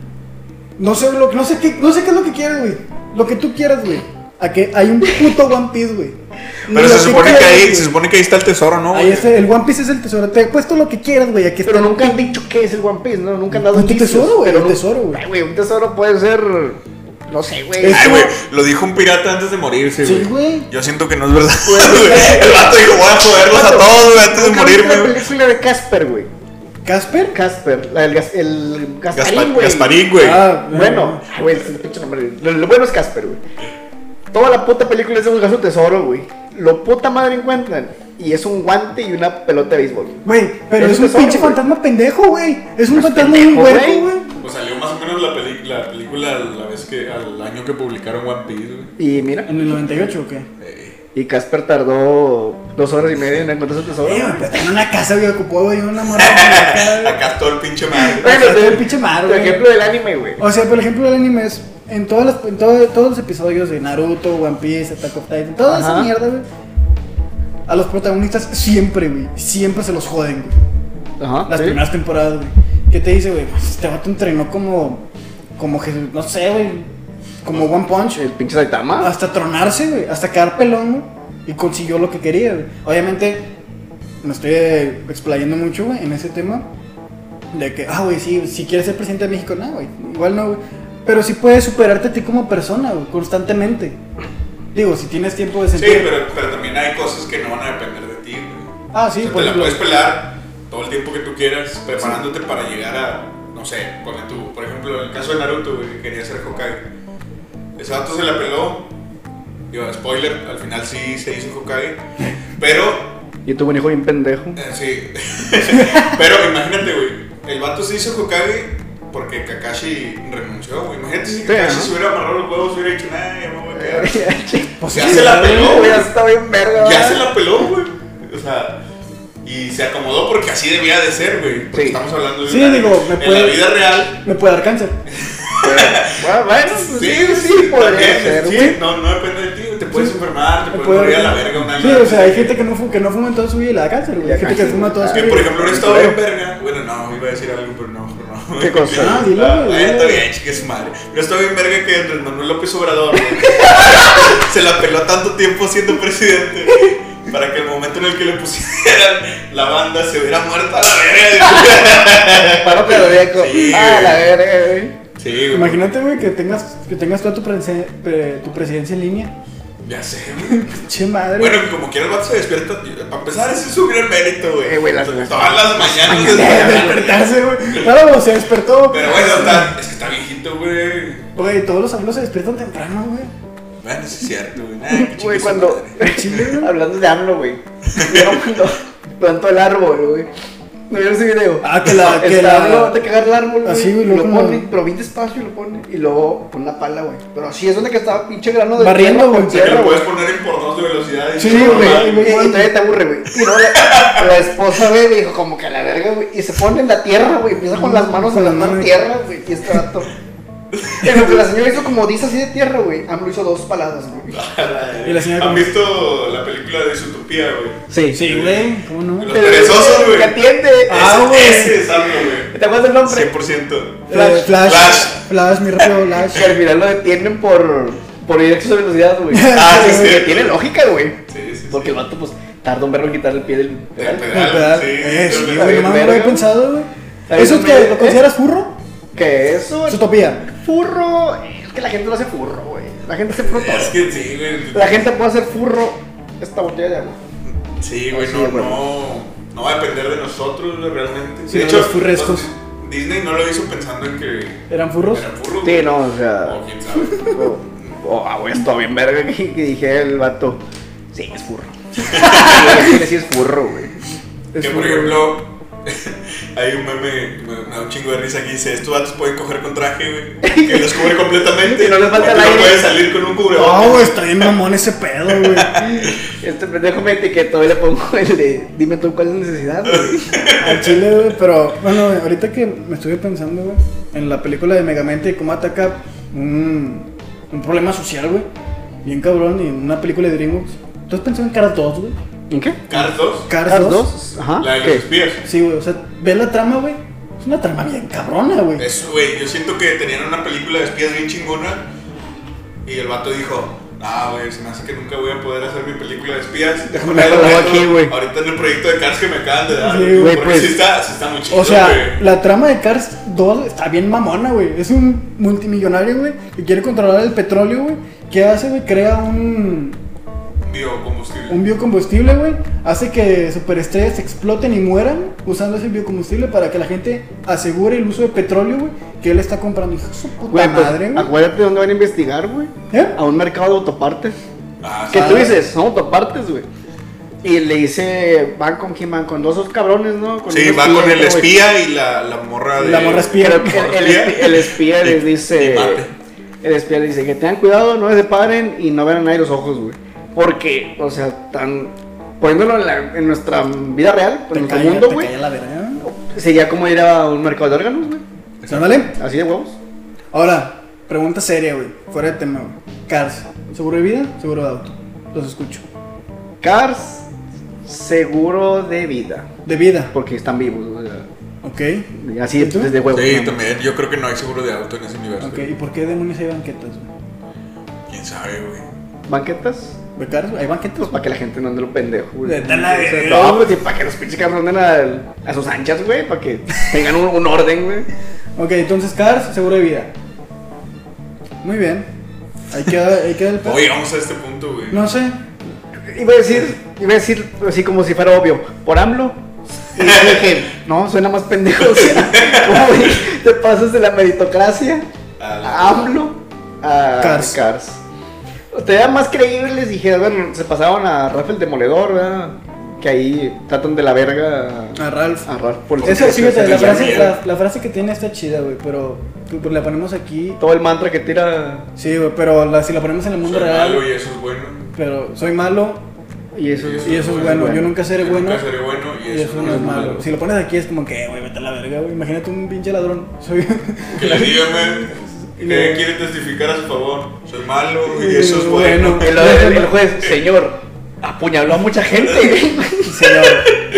No sé, lo, no, sé qué, no sé qué es lo que quieres, güey. Lo que tú quieras, güey. A que hay un puto One Piece, güey. Pero Lo se que supone que quieras, ahí, güey. se supone que ahí está el tesoro, ¿no? Ahí güey? está, el One Piece es el tesoro. Te he puesto lo que quieras, güey. Aquí está. Pero nunca han dicho qué es el One Piece, ¿no? Nunca han dado Un indicios, tesoro, güey, pero un no- tesoro, güey. Ay, güey, un tesoro puede ser... No sé, güey. Es- Ay, güey, lo dijo un pirata antes de morirse, Sí, güey. güey. Yo siento que no es verdad, güey. El vato dijo, voy a joderlos a todos, güey, antes de Nunca vi morirme, la güey. película de Casper, güey. ¿Casper? Casper, la del gas- el Gasparín, Gaspar- güey. Gasparín, güey. Ah, Bueno, ay, güey, ese pinche nombre. Lo, lo bueno es Casper, güey. Toda la puta película es de buscar su tesoro, güey. Lo puta madre encuentran. Y es un guante y una pelota de béisbol. Güey, pero Es es, un un tesoro, pinche güey. fantasma pendejo, güey. Es un No es fantasma pendejo, bien güey. huerco, güey. Pues salió más o menos la, peli- la película la vez que, al año que publicaron One Piece, güey. Y mira, ¿En el 98 o qué? Eh, y Casper tardó dos horas y media en encontrar su tesoro. Eh, güey, pero está en una casa, güey, ocupó, güey, una morra. Acá todo el pinche madre. Bueno, Está te- el pinche mar, Por güey. ejemplo, del anime, güey. O sea, por ejemplo, el anime es. En, todas las, en todo- todos los episodios de Naruto, One Piece, Attack of Titan, toda Ajá. esa mierda, güey. A los protagonistas siempre, güey. Siempre se los joden, güey. Ajá. Las sí. primeras temporadas, güey. ¿Qué te dice, güey? Pues, Este vato entrenó como. Como Jesús. No sé, güey. Como One Punch. El pinche Ah. Saitama. Hasta tronarse, güey. Hasta quedar pelón, güey. Y consiguió lo que quería, güey. Obviamente, me estoy eh, explayando mucho, güey, en ese tema. De que, ah, güey, sí, si quieres ser presidente de México, no, güey. Igual no, güey. Pero sí puedes superarte a ti como persona, güey, constantemente. Digo, si tienes tiempo de Sí, sentir. pero, pero también hay cosas que no van a depender de ti, güey. Ah, sí, O sea, por te la ejemplo. puedes pelar todo el tiempo que tú quieras, preparándote para llegar a, no sé, ponle tú, por ejemplo, en el caso de Naruto, güey, que quería ser Hokage. Ese vato se la peló. Digo, spoiler, al final sí se hizo Hokage. Pero Yo tuve un hijo bien pendejo. Eh, Sí. Pero imagínate, güey. El vato se hizo Hokage porque Kakashi renunció, güey. Imagínate si Kakashi ¿no? se hubiera amarrado los huevos y hubiera dicho, nah, ya me voy a quedar. Pues ya sí, se la güey. peló, Güey, güey. ya está bien Ya verga. ¿verdad? se la peló, güey. O sea, y se acomodó porque así debía de ser, güey. Porque Sí. estamos hablando de Sí, una- digo, me en puede- la vida real. Me puede dar cáncer. Bueno, bueno, pues Sí, sí, podría también, ser, sí, güey. no, no depende de ti, te puedes Sí. enfermar, te Me puedes puede morir a dar la cáncer. verga un año. Sí, o sea, hay gente que no, fu- que no fuma en toda su vida y le da cáncer, güey. Le Hay da gente que cáncer, fuma toda su Que vida. por ejemplo hubiera estado bien verga. Bueno, no, iba a decir algo, pero no, mejor no. ¿Qué cosa? Ah, dilo, Ah, güey. eh, está bien, chique su madre. Pero está bien verga que Andrés Manuel López Obrador güey, se la peló tanto tiempo siendo presidente para que el momento en el que le pusieran la banda se hubiera muerta a la verga. Paro cardíaco. Sí, Ah, güey. la verga, güey. Sí, güey. Imagínate, güey, que tengas, que tengas toda tu, prese- pre- tu presidencia en línea. Ya sé, güey. Che madre. Bueno, que como quiera el vato se despierta. Para empezar, ese es un gran mérito, güey. Eh, güey, las- Todas las mañanas. De despierta. despertarse, güey. Claro, se despertó. Pero bueno, está, es que está viejito, güey. Güey, todos los abuelos se despiertan temprano, güey. Bueno, sí es cierto, güey. Nah, que Güey, chingue su cuando. madre. Hablando de AMLO, güey. ¿Vieron cuando plantó el árbol, güey? ¿No vieron ese video? Ah, que la- que Está la- AMLO de cagar el árbol, güey. Así, güey, y lo luego como- pone, pero bien despacio lo pone. Y luego pone una pala, güey. Pero así es donde que estaba pinche grano de Barriendo, tierra güey. con O sea, que tierra, lo güey. puedes poner en por dos de velocidad. y- Sí, Sí, güey, Ah, y, güey, y güey. Eh, todavía te aburre, güey. Y luego la, la esposa, güey, dijo como que a la verga, güey. Y se pone en la tierra, güey. Empieza con las manos en Con la las manos. tierra, güey. Y este vato. En lo que la señora hizo como dice así de tierra, güey. AMLO hizo dos paladas, güey. Y la señora ¿Han como- visto la película de Isotopía, güey? Sí, Sí, güey, ¿cómo no? Los perezosos, güey. Que atiende. Ah, güey. Ese es algo, güey. ¿Te acuerdas del nombre? 100%. Eh, Flash. Flash. Flash, mi rápido Flash. Que al final lo detienen por, por ir a exceso de velocidad, güey. Ah, sí, Que sí. Tiene lógica, güey. Sí, sí. Porque el vato, pues, tarda un verbo en quitar el pie del Del pedal. El pedal. pedal. Sí, Eh, sí, del güey, pedal. no me verga. había pensado, güey. Ahí ¿Eso no que me- lo ¿eh? consideras furro? Que eso, Es utopía. furro. Es que la gente no hace furro, güey. La gente hace furro todo. Es que sí, güey. La gente puede hacer furro esta botella de agua. Sí, güey, Así no, es, güey. no, no va a depender de nosotros, güey, realmente. Sí, de no, los furrescos. pues, Disney no lo hizo pensando en que ¿Eran furros? eran furros. Sí, güey. no, o sea. O quién sabe. Oh, ah, güey, está bien verga que, que dije el vato. Sí, es furro. Sí, sí es furro, güey. Es que por furro. ejemplo, hay un meme, me me da un chingo de risa que dice, estos vatos pueden coger con traje, güey, que los cubre completamente. Y no les falta el no aire. Ah, puede salir con un cubrebocas. No, güey, está bien mamón ese pedo, güey. Este pendejo me etiquetó y le pongo el de. Dime tú cuál es la necesidad, güey. Al chile, güey, pero bueno, güey, ahorita que me estuve pensando, güey, en la película de Megamente y cómo ataca un, un problema social, güey, bien cabrón, y en una película de DreamWorks. ¿Tú has pensado en Cars 2, güey? ¿En qué? Cars 2, ¿Cars, ¿Las 2? dos? Ajá. la de los ¿Qué? espías. Sí, güey, o sea, ve la trama, güey. Es una trama bien cabrona, güey. Eso, güey, yo siento que tenían una película de espías bien chingona y el vato dijo, ah, güey, se me hace que nunca voy a poder hacer mi película de espías. Déjame Pero la bueno, aquí, güey. Ahorita en el proyecto de Cars que me acaban de dar, Sí, güey, güey, porque pues. sí está, sí está muy chido, O sea, güey. la trama de Cars 2 está bien mamona, güey. Es un multimillonario, güey, que quiere controlar el petróleo, güey. ¿Qué hace, güey? Crea un, Biocombustible. un biocombustible, güey, hace que superestrellas exploten y mueran usando ese biocombustible para que la gente asegure el uso de petróleo, güey, que él está comprando. Hijo de su puta Güey, pues, madre, güey. acuérdate de dónde van a investigar, güey. ¿Eh? A un mercado de autopartes. Ah, Que sí. tú dices, son autopartes, güey. Y le dice, van con quién van, con dos esos cabrones, ¿no? Con Sí, un va con el güey. espía y la, la morra de... este. La morra espía. Pero que el, el espi- el espía les Y dice. mate. El espía les dice que tengan cuidado, no se separen y no vean a nadie los ojos, güey. Porque, o sea, tan. Poniéndolo en, la- en nuestra vida real, en Te nuestro calla, mundo, te güey, calla la verga. sería como ir a un mercado de órganos, güey. Ándale. Así de huevos. Ahora, pregunta seria, güey. Fuera de tema, güey. Cars, ¿seguro de vida? ¿Seguro de auto? Los escucho. Cars, seguro de vida. De vida, Porque están vivos, o sea, ok. así ¿Y tú? desde huevos. Sí, ¿no? también, yo creo que no hay seguro de auto en ese universo. Ok, ¿y por qué demonios hay banquetas, güey? ¿Quién sabe, güey? Banquetas, ¿De Cars? ¿Hay banquetas? pues para que la gente no ande lo pendejo, güey. De- de la- O sea, No, pues sí, para que los pinches cabros anden a, a sus anchas, güey, para que tengan un, un orden, güey. Ok, entonces Cars, seguro de vida. Muy bien. Ahí queda, ahí queda el pedo. Oye, vamos a este punto, güey. No sé. Iba a decir, iba a decir así como si fuera obvio, por AMLO. Y ya dije, no, suena más pendejo. o sea, ¿cómo de- te pasas de la meritocracia A la- Ah, a AMLO a Cars. Cars. Te da más creíble, les dije, bueno, se pasaron a Rafael Demoledor, ¿verdad? Que ahí tratan de la verga a- A Ralph. a Ralph por el Eso, simple fíjate, ser la de la frase, mierda. la, la frase que tiene está chida, güey, pero pues, la ponemos aquí. Todo el mantra que tira Sí, güey, pero la- si la ponemos en el mundo Soy real, malo y eso es bueno. pero soy malo y eso es- y eso es bueno. Yo nunca seré Yo bueno Nunca seré bueno y, y eso no es malo. Si lo pones aquí es como que, güey, vete a la verga, güey. Imagínate un pinche ladrón. Soy... Que la niña me- que quiere testificar a su favor. Soy malo y eso es bueno. El, el- el juez, señor, apuñaló a mucha gente. Señor,